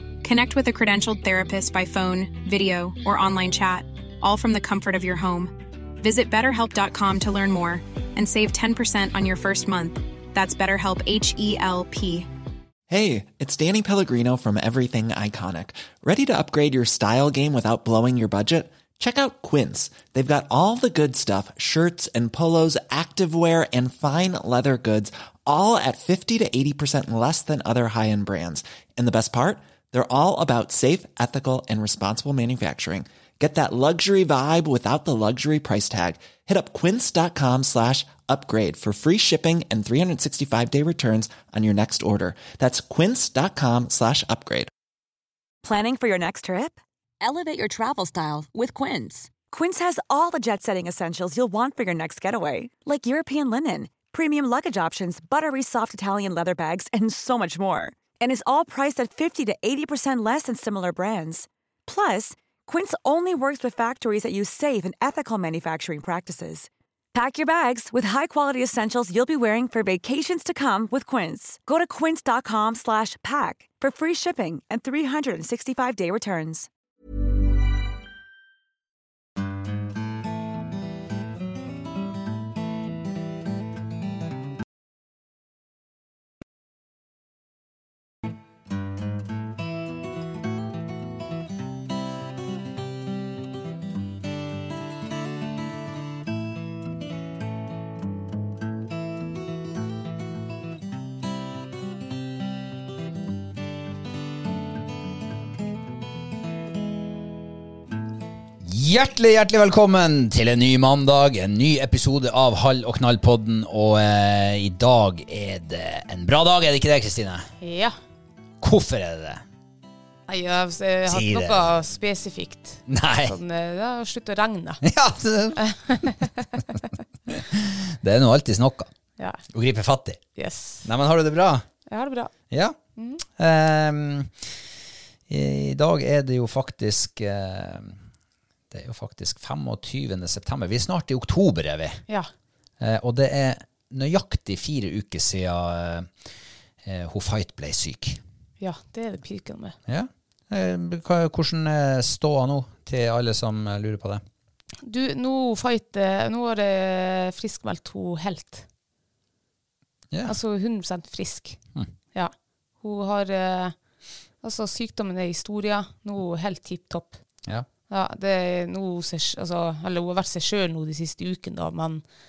Connect with a credentialed therapist by phone, video, or online chat, all from the comfort of your home. Visit betterhelp.com to learn more and save 10% on your first month. That's BetterHelp, H E L P. Hey, it's Danny Pellegrino from Everything Iconic. Ready to upgrade your style game without blowing your budget? Check out Quince. They've got all the good stuff shirts and polos, activewear, and fine leather goods, all at 50 to 80% less than other high end brands. And the best part? They're all about safe, ethical, and responsible manufacturing. Get that luxury vibe without the luxury price tag. Hit up quince.com slash upgrade for free shipping and 365 day returns on your next order. That's quince.com slash upgrade. Planning for your next trip? Elevate your travel style with Quince. Quince has all the jet setting essentials you'll want for your next getaway, like European linen, premium luggage options, buttery soft Italian leather bags, and so much more. And is all priced at 50 to 80% less than similar brands. Plus, Quince only works with factories that use safe and ethical manufacturing practices. Pack your bags with high-quality essentials you'll be wearing for vacations to come with Quince. Go to quince.com/pack slash pack for free shipping and 365-day returns. Hjertelig hjertelig velkommen til en ny mandag, en ny episode av Hall og knall-podden. Og eh, i dag er det en bra dag, er det ikke det, Kristine? Ja. Hvorfor er det det? Nei, jeg har- jeg har Si ikke det. noe spesifikt. Nei. Sånn, eh, det har sluttet å regne. Ja, det, det er nå alltids noe Ja. å gripe fatt i. Yes. Neimen, har du det bra? Jeg har det bra. Ja. Ehm, i, I dag er det jo faktisk eh, Det er jo faktisk 25. september. Vi er snart i oktober, er vi. Ja. Eh, og det er nøyaktig fire uker siden eh, eh, hun Fight ble syk. Ja, det er det piken med. Ja. Eh, hva- hvordan eh, står hun nå, til alle som eh, lurer på det? Du, nå fight eh, Nå har det friskmeldt hun helt. Ja. Altså 100 frisk. Mm. Ja. Hun har eh, Altså, sykdommen er historie. Nå er hun helt tipp topp. Ja. Ja, det er noe seg, altså, eller hun har vært seg sjøl nå de siste ukene, da, men